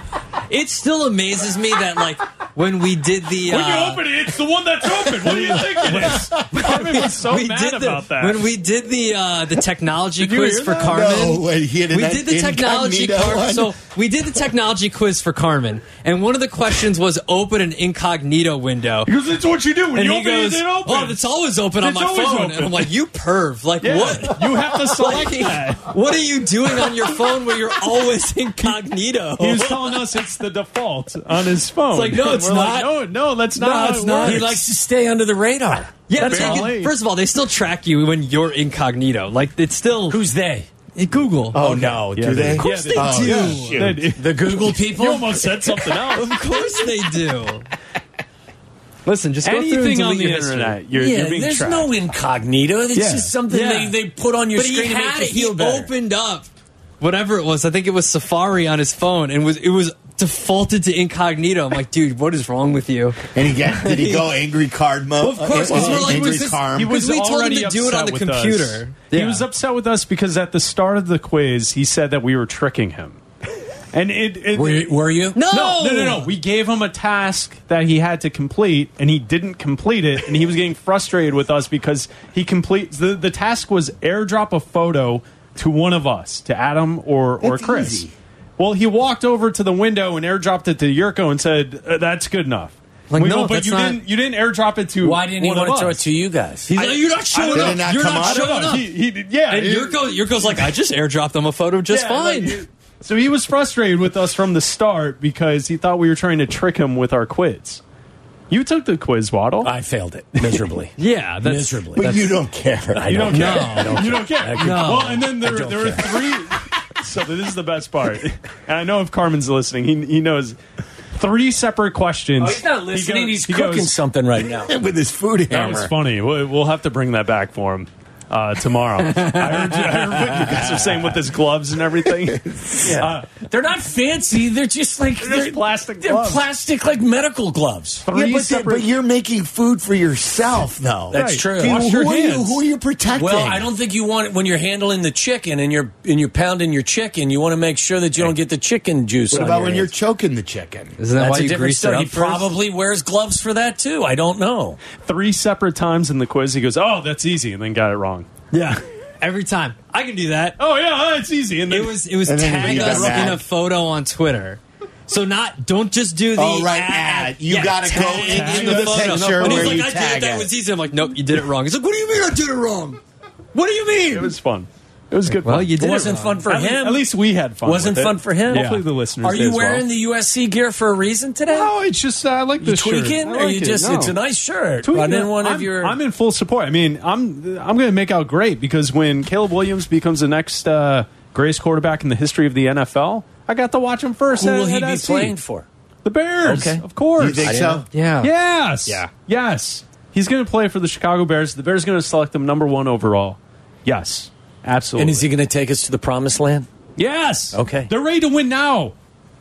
It still amazes me that like when we did the. When uh, you open it, it's the one that's open. What do you think it is? Carmen was so we mad did the, about that. when we did the uh, the technology you quiz hear for that? Carmen. No, wait, he had an we did the technology incognito car- one? so we did the technology quiz for Carmen, and one of the questions was open an incognito window. because it's what you do when And you he open goes, it. It opens. "Oh, it's always open It's on my always phone," open. and I'm like, "You perv! Like Yeah. what?" You have to select Like, that. what are you doing on your phone where you're always incognito? He was telling us it's the default on his phone. It's like, no, it's We're like, not. no, no, that's not. No, how it's it not. works. He likes to stay under the radar. yeah, That's they all. can- first of all, they still track you when you're incognito. Like it's still Who's they? Google. Oh no, do they? Of course they do. They do. The Google people? You almost said something else. Of course they do. Listen, just go through and Anything on delete the your history. internet, you're, yeah, you're being there's tracked. no incognito. It's Yeah. just something Yeah. they, they put on your But screen he to make had you it. He feel better. opened up whatever it was. I think it was Safari on his phone, and was it was defaulted to incognito. I'm like, dude, what is wrong with you? And he got, did he go angry card mode? Of course, 'cause we're like, angry was this- Carm? He was Because we told him already to do it upset on the with us. computer. He Yeah. was upset with us because at the start of the quiz, he said that we were tricking him, and it. it Were you? Were you? No, no, no, no, no. We gave him a task that he had to complete, and he didn't complete it, and he was getting frustrated with us because he completes the the task was airdrop a photo to one of us, to Adam or or That's Chris. easy. Well, he walked over to the window and airdropped it to Yurko and said, uh, "That's good enough." Like, We no, go, but that's you not- didn't. You didn't airdrop it to. Why didn't he one of want to throw it us. to you guys? He's like, you're not showing did it up. not you're come not up? I don't showing know. up. He, he did- yeah, and it- Yurko, Yurko's like, I just airdropped him a photo just yeah, like, fine. it- so he was frustrated with us from the start because he thought we were trying to trick him with our quiz. You took the quiz, Waddle. I failed it miserably. yeah, that's miserably. but you don't care. I you don't, care. No, I you don't care. I don't- Well, and then there, don't there were three. so this is the best part. And I know if Carmen's listening, he, he knows three separate questions. Oh, he's not He listening. goes- he's he cooking goes, something right now. with his food That hammer. was funny. We'll, we'll have to bring that back for him uh, tomorrow. I, heard you, I heard what you guys are saying with his gloves and everything. yeah. They're not fancy. They're just like just they're plastic They're gloves. plastic like medical gloves. three yeah, but, the- separate. but you're making food for yourself, though. That's true. Dude, Wash who, your are you, hands. who are you protecting? Well, I don't think you want it when you're handling the chicken and you're and you're pounding your chicken. You want to make sure that you don't get the chicken juice. What on about your when you're hands. choking the chicken? Isn't that That's why a you different greased it story. up He first? probably wears gloves for that too. I don't know. three separate times in the quiz. He goes, "Oh, that's easy," and then got it wrong. Yeah, every time I can do that. Oh yeah, it's easy. And then It was it was And then tag you got us mad. in a photo on Twitter. So not don't just do the Oh, right, ad. ad. You gotta tag go it into the picture and where he's like, you I tag did it. That it." was easy. I'm like, nope, you did it wrong. He's like, what do you mean I did it wrong? What do you mean? it was fun. It was good. well, fun. you It did wasn't wrong. fun for at him. least, at least we had fun. wasn't with it. fun for him. Hopefully, the listeners. Are did you as wearing well. the USC gear for a reason today? No, it's just uh, I like you this shirt. tweaking? I or like you it. just? No. It's a nice shirt. Tweaking. Run in one I'm, of your. I'm in full support. I mean, I'm I'm going to make out great because when Caleb Williams becomes the next uh, greatest quarterback in the history of the NFL, I got to watch him first. who at- will he at be SC. playing for? The Bears, Okay. of course. You think so? yeah. Yes. Yeah. Yes. He's going to play for the Chicago Bears. The Bears are going to select him number one overall. Yes. Absolutely. And is he going to take us to the promised land? yes. Okay. They're ready to win now.